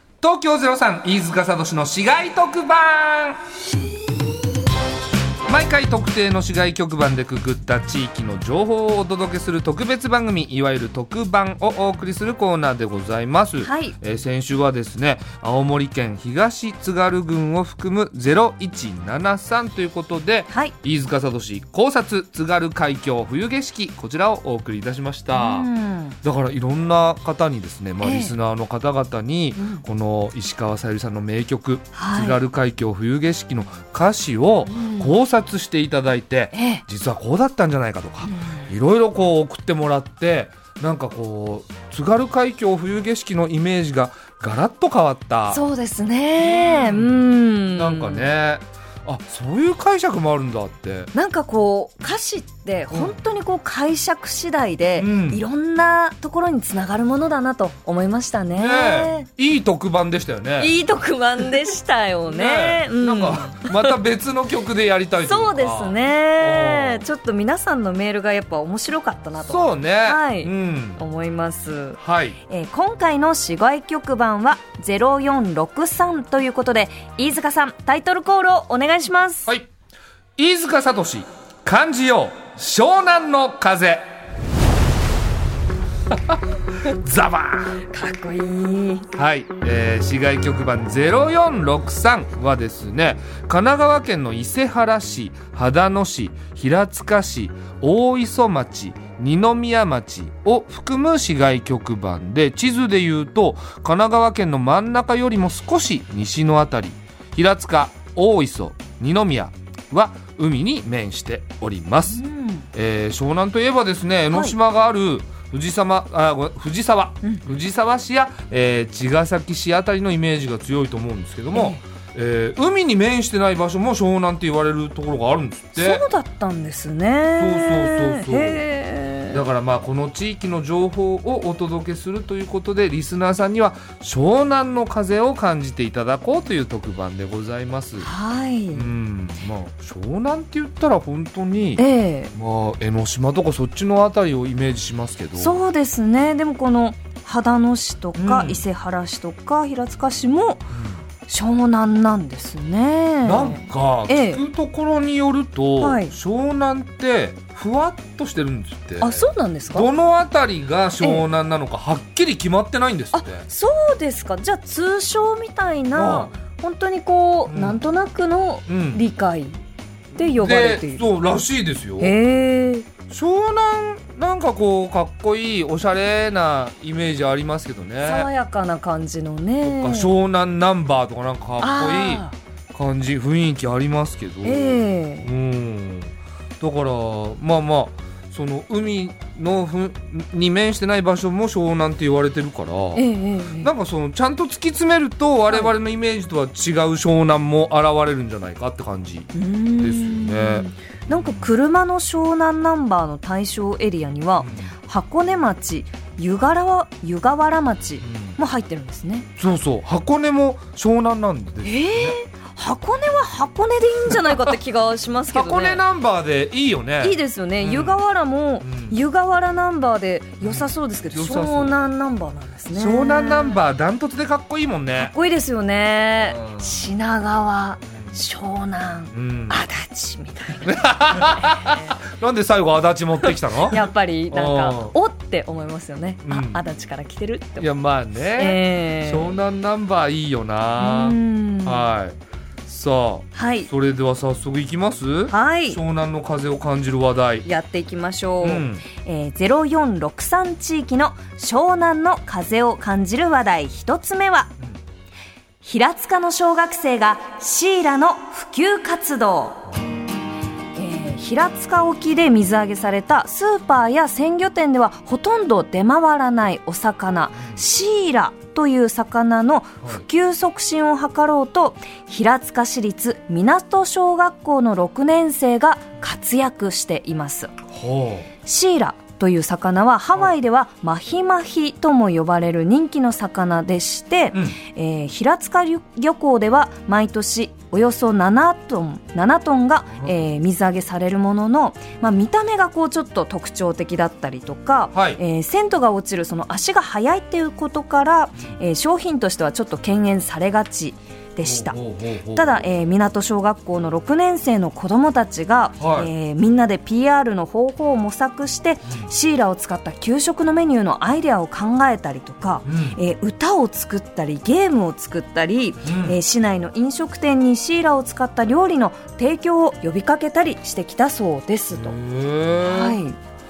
東京03飯塚聡の市街特番毎回特定の市街局番でくくった地域の情報をお届けする特別番組いわゆる特番をお送りするコーナーでございます、はいえー先週はですね青森県東津軽郡を含む0173ということで、はい飯塚聡考察津軽海峡冬景色こちらをお送りいたしました、うんだからいろんな方にですね、まあ、ええリスナーの方々に、うんこの石川さゆりさんの名曲「はい津軽海峡冬景色」の歌詞をうん考察していただいて、ええ実はこうだったんじゃないかとか、いろいろこう送ってもらってなんかこう津軽海峡冬景色のイメージがガラッと変わったそうですねううんんなんかねあそういう解釈もあるんだって。なんかこう歌詞って本当にこう解釈次第で、うんいろんなところにつながるものだなと思いましたねねえいい特番でしたよね。いい特番でしたよねえうんなんかまた別の曲でやりたいというかそうですねうんちょっと皆さんのメールがやっぱ面白かったなとそうね。はいうん。思いますはい。えー今回の市外局番は0463ということで飯塚さんタイトルコールをお願いします、はい。飯塚聡、漢字よう、湘南の風。 ザバーンかっこいいはい、えー、市外局番0463はですね神奈川県の伊勢原市秦野市平塚市大磯町二宮町を含む市外局番で地図でいうと神奈川県の真ん中よりも少し西のあたり平塚大磯二宮は海に面しております、えー湘南といえばですね江ノ島がある藤沢,、あごめん藤沢うん藤沢市や、えー茅ヶ崎市あたりのイメージが強いと思うんですけども、えー海に面してない場所も湘南って言われるところがあるんですってそうだったんですねそうそうそうそうへーだからまあこの地域の情報をお届けするということでリスナーさんには湘南の風を感じていただこうという特番でございます。はい、うんまあ、湘南って言ったら本当にえ、えまあ、江ノ島とかそっちのあたりをイメージしますけどそうですねでもこの秦野市とか、うん伊勢原市とか平塚市も湘南なんですねなんかええ聞くところによると、はい湘南ってふわっとしてるんですってあそうなんですかどの辺りが湘南なのかはっきり決まってないんですって、そうですかじゃあ通称みたいな本当にこう、うんなんとなくのうん、理解で呼ばれていでるそうらしいですよへえ湘南なんかこうかっこいいおしゃれなイメージありますけど爽ねやかな感じのとねか湘南ナンバーとかなんかかあーっこいい感じ雰囲気ありますけど、ええうんだからまあまあその海のふんに面してない場所も湘南って言われてるからええええなんかそのちゃんと突き詰めると我々のイメージとは違う湘南も現れるんじゃないかって感じうーんですよねなんか車の湘南ナンバーの対象エリアには箱根町湯河原湯河原町うんも入ってるんですねそうそう箱根も湘南なんです、ええ箱根は箱根でいいんじゃないかって気がしますけどね箱根ナンバーでいいよねいいですよね、うん湯河原もうん湯河原ナンバーで良さそうですけど、うん良さそう湘南ナンバーなんですね湘南ナンーかバーダントツでかっこいいもんねっこいいですよね、うん品川湘南うん、足立みたいななんで最後足立持ってきたのやっぱりなんうんかおって思いますよね、うんあ足立から来てるってい思うやまあね、ええ湘南ナンバーいいよな、うんははい。さあ、いそれでは早速いきます。はい湘南の風を感じる話題。やっていきましょう、うん、えー、0463地域の湘南の風を感じる話題一つ目は、うん平塚の小学生がシイラの普及活動、えー平塚沖で水揚げされたスーパーや鮮魚店ではほとんど出回らないお魚シイラという魚の普及促進を図ろうと平塚市立港小学校の6年生が活躍しています。ほシイラという魚はハワイではマヒマヒとも呼ばれる人気の魚でして、うんえー平塚漁港では毎年およそ7トン ,7 トンが、えー水揚げされるものの、まあ、見た目がこうちょっと特徴的だったりとか、はいえー鮮度が落ちるその足が速いっていうことから、えー商品としてはちょっと敬遠されがちでした。ほうほうほうほうただ、えー港小学校の6年生の子どもたちが、はいえーみんなで PR の方法を模索してシイラを使った給食のメニューのアイデアを考えたりとか、うんえー歌を作ったりゲームを作ったり、うんえー市内の飲食店にシイラを使った料理の提供を呼びかけたりしてきたそうですと。へはえい、